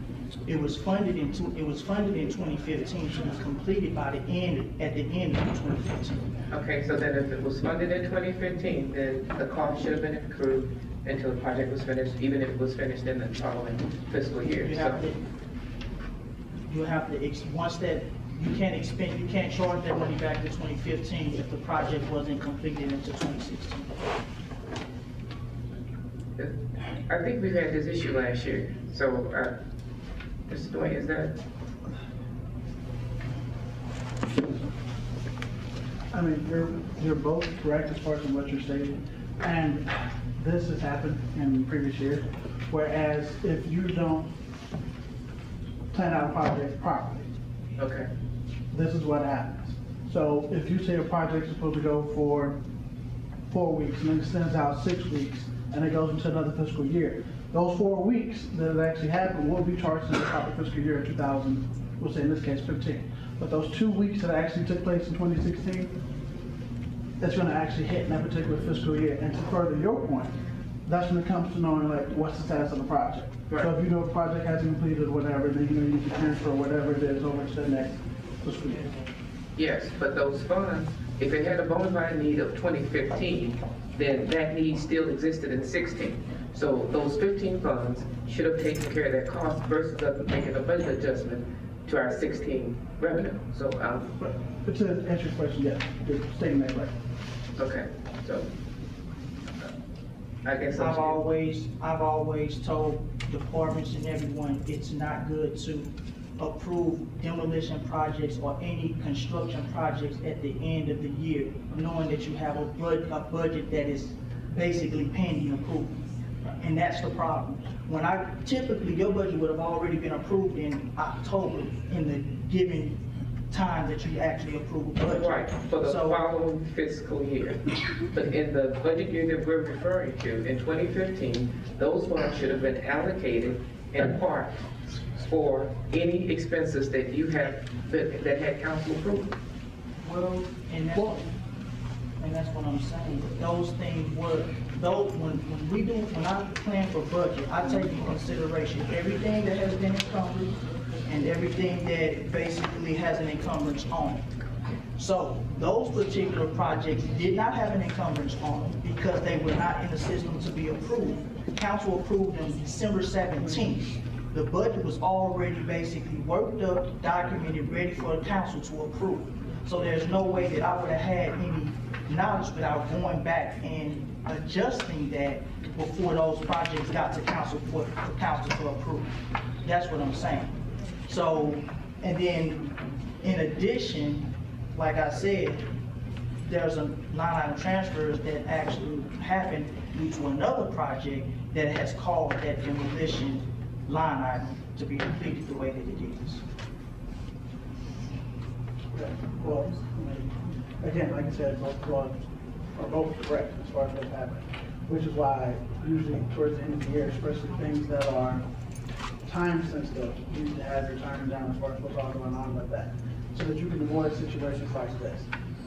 It was funded in, two- it was funded in 2015, so it was completed by the end, at the end of 2015. Okay, so then if it was funded in 2015, then the cost should have been accrued until the project was finished, even if it was finished in the following fiscal year. You have So, to, you have to, ex- once that, you can't expend, you can't charge that money back to 2015 if the project wasn't completed until 2016. I think we had this issue last year, so, uh, Mr. Dwayne, is that, I mean, you're, you're both correct as far as what you're stating, and this has happened in previous years. Whereas if you don't plan out a project properly, okay, this is what happens. So if you say a project's supposed to go for four weeks and it extends out six weeks and it goes into another fiscal year, those four weeks that it actually happened will be charged to the proper fiscal year of 2000, we'll say in this case 15. But those two weeks that actually took place in 2016, that's going to actually hit in that particular fiscal year. And to further your point, that's when it comes to knowing like what's the status of the project. So Right. if you know a project hasn't completed or whatever, then you know you can transfer whatever it is over to the next fiscal year. yes, but those funds, if it had a bona fide need of 2015, then that need still existed in 16. So those 15 funds should have taken care of that cost versus us making a budget adjustment to our 16 revenue. So, um, But but to answer your question, yes, you're stating that right. Okay, so, I guess I've I'm, always, I've always told departments and everyone, it's not good to approve demolition projects or any construction projects at the end of the year, knowing that you have a bud, a budget that is basically pending approval. And that's the problem. When I, typically, your budget would have already been approved in October, in the given time that you actually approve a budget. right, for the So- following fiscal year. But in the budget year that we're referring to, in 2015, those funds should have been allocated in part for any expenses that you have, that that had council approval. Well, and that's, Well- and that's what I'm saying, those things were, those, when, when we do, when I plan for budget, I take into consideration everything that has been encumbered and everything that basically has an encumbrance on it. So those particular projects did not have an encumbrance on them because they were not in the system to be approved. Council approved them December seventeenth. The budget was already basically worked up, documented, ready for the council to approve. So there's no way that I would have had any knowledge without going back and adjusting that before those projects got to council for, for council to approve. That's what I'm saying. So, and then, in addition, like I said, there's a line item transfers that actually happened due to another project that has caused that demolition line item to be completed the way that it is. Well, I mean, again, like I said, both laws are both correct as far as what's happened, which is why usually towards the end of the year, especially things that are time sensitive, you need to have your timing down as far as what's all going on with that, so that you can avoid situations like this.